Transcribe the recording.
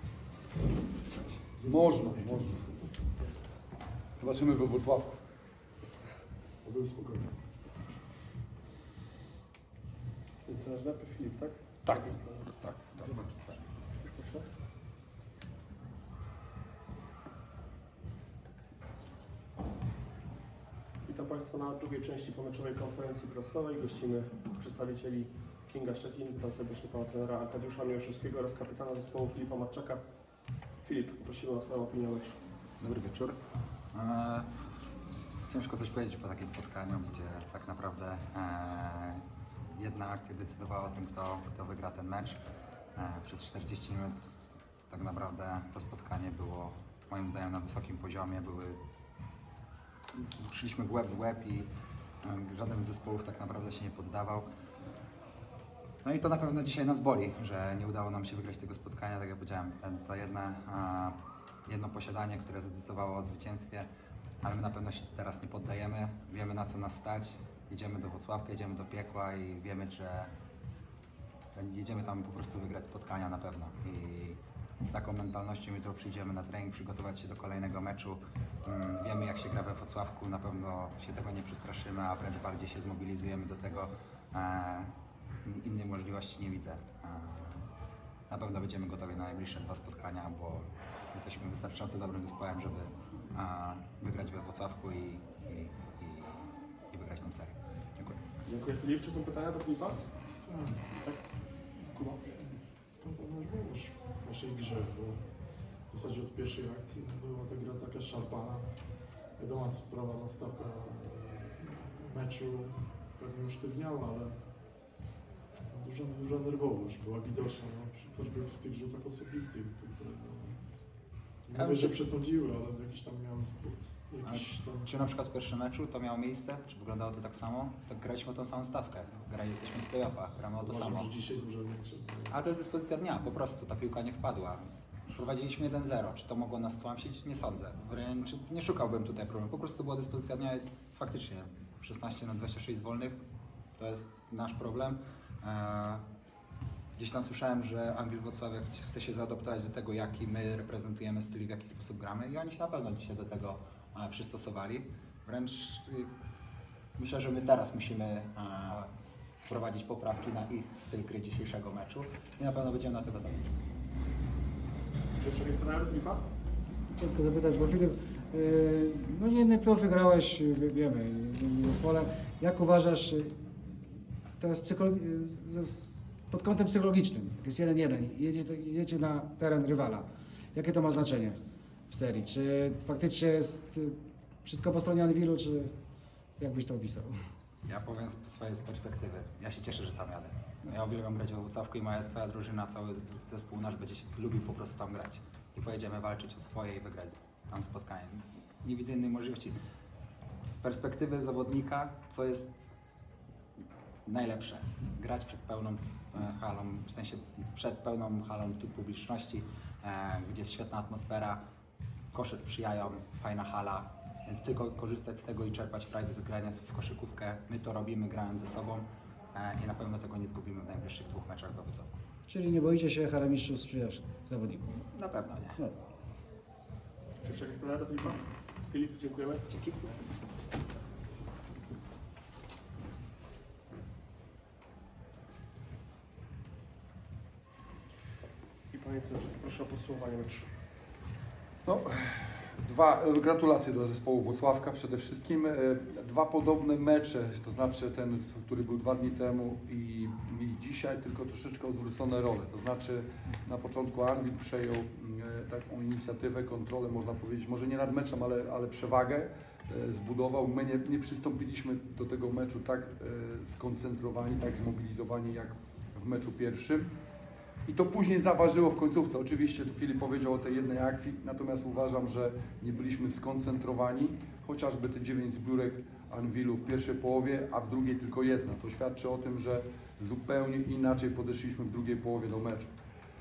Można, można. Zobaczymy we Wrocławku. Oby spokojnie. Trener najpierw Filip, tak? Tak, tak, tak. Proszę. Witam Państwa na drugiej części pomeczowej konferencji prasowej. Gościmy przedstawicieli Kinga Szczecin. Witam serdecznie pana trenera Arkadiusza Miłoszewskiego oraz kapitana zespołu Filipa Matczaka. Filip, prosimy o Twoją opinię o. Dobry wieczór. Eee, ciężko coś powiedzieć po takim spotkaniu, gdzie tak naprawdę eee, jedna akcja decydowała o tym, kto, kto wygra ten mecz. Eee, przez 40 minut tak naprawdę to spotkanie było moim zdaniem na wysokim poziomie. Były, szliśmy w łeb w łeb i e, żaden z zespołów tak naprawdę się nie poddawał. No i to na pewno dzisiaj nas boli, że nie udało nam się wygrać tego spotkania. Tak jak powiedziałem, ten, to jedna, a, jedno posiadanie, które zadecydowało o zwycięstwie, ale my na pewno się teraz nie poddajemy. Wiemy na co nas stać. Jedziemy do Wrocławka, jedziemy do piekła i wiemy, że jedziemy tam po prostu wygrać spotkania na pewno. I z taką mentalnością jutro przyjdziemy na trening, przygotować się do kolejnego meczu. Mm, Wiemy jak się gra we Wrocławku, na pewno się tego nie przestraszymy, a wręcz bardziej się zmobilizujemy do tego. Innej możliwości nie widzę. Na pewno będziemy gotowi na najbliższe dwa spotkania, bo jesteśmy wystarczająco dobrym zespołem, żeby wygrać we Wrocławku i, i, i, i wygrać tę serię. Dziękuję. Dziękuję Filip. Czy są pytania do Filipa? Tak? Kuba? Skąd ona już w waszej grze, bo w zasadzie od pierwszej akcji była ta gra taka szarpana. Wiadoma sprawa, nastawka e, meczu pewnie usztywniała, ale duża, duża nerwowość była widoczna, no, choćby w tych rzutach osobistych, które no, mówię, że przesądziły, ale jakiś tam miałem jakiś tam... Czy na przykład w pierwszym meczu to miało miejsce? Czy wyglądało to tak samo? Tak graliśmy o tą samą stawkę. Grali jesteśmy w playoffach, gramy o to Uważam, samo. że dzisiaj dużo większe. A to jest dyspozycja dnia, po prostu ta piłka nie wpadła. Prowadziliśmy 1-0. Czy to mogło nas tłamsić? Nie sądzę. Wręcz nie szukałbym tutaj problemu. Po prostu była dyspozycja dnia i faktycznie 16 na 26 wolnych to jest nasz problem. Gdzieś tam słyszałem, że Anwil Wrocławiak chce się zaadoptować do tego, jaki my reprezentujemy styl i w jaki sposób gramy i oni się na pewno dzisiaj do tego e, przystosowali. Wręcz y, myślę, że my teraz musimy e, wprowadzić poprawki na ich styl gry dzisiejszego meczu i na pewno będziemy na to gotowi. Czy jeszcze jakieś pytania Filipa? Tylko zapytać, bo Filip, yy, no nie jedny playoffy grałeś, yy, wiemy, w zespole. Jak uważasz, yy, to jest pod kątem psychologicznym, jak jest 1-1, jedziecie, jedziecie na teren rywala. Jakie to ma znaczenie w serii? Czy faktycznie jest yy, wszystko po stronie Anwilu, czy jak byś to opisał? Ja powiem z swojej perspektywy. Ja się cieszę, że tam jadę. Ja uwielbiam grać w Włocławku i moja cała drużyna, cały zespół nasz będzie się lubił po prostu tam grać. I pojedziemy walczyć o swoje i wygrać tam spotkanie. Nie widzę innej możliwości. Z perspektywy zawodnika, co jest najlepsze? Grać przed pełną e, halą, w sensie przed pełną halą tu publiczności, e, gdzie jest świetna atmosfera, kosze sprzyjają, fajna hala, więc tylko korzystać z tego i czerpać frajdę z grania w koszykówkę. My to robimy grając ze sobą e, i na pewno tego nie zgubimy w najbliższych dwóch meczach we Wrocławiu. Czyli nie boicie się Hara Mistrzów sprzyjać zawodnikom? Na pewno nie. No. Jeszcze jakieś pytania do Filipa? Filip, dziękujemy. Dzięki. Proszę o podsumowanie meczu. No, dwa, e, gratulacje dla zespołu Włocławka przede wszystkim. E, Dwa podobne mecze, to znaczy ten, który był dwa dni temu i, i dzisiaj, tylko troszeczkę odwrócone role. To znaczy na początku Anwil przejął e, taką inicjatywę, kontrolę, można powiedzieć, może nie nad meczem, ale, ale przewagę zbudował. My nie, nie przystąpiliśmy do tego meczu tak skoncentrowani, tak zmobilizowani jak w meczu pierwszym. I to później zaważyło w końcówce. Oczywiście tu Filip powiedział o tej jednej akcji, natomiast uważam, że nie byliśmy skoncentrowani. Chociażby te dziewięć zbiórek Anwilu w pierwszej połowie, a w drugiej tylko jedna. To świadczy o tym, że zupełnie inaczej podeszliśmy w drugiej połowie do meczu.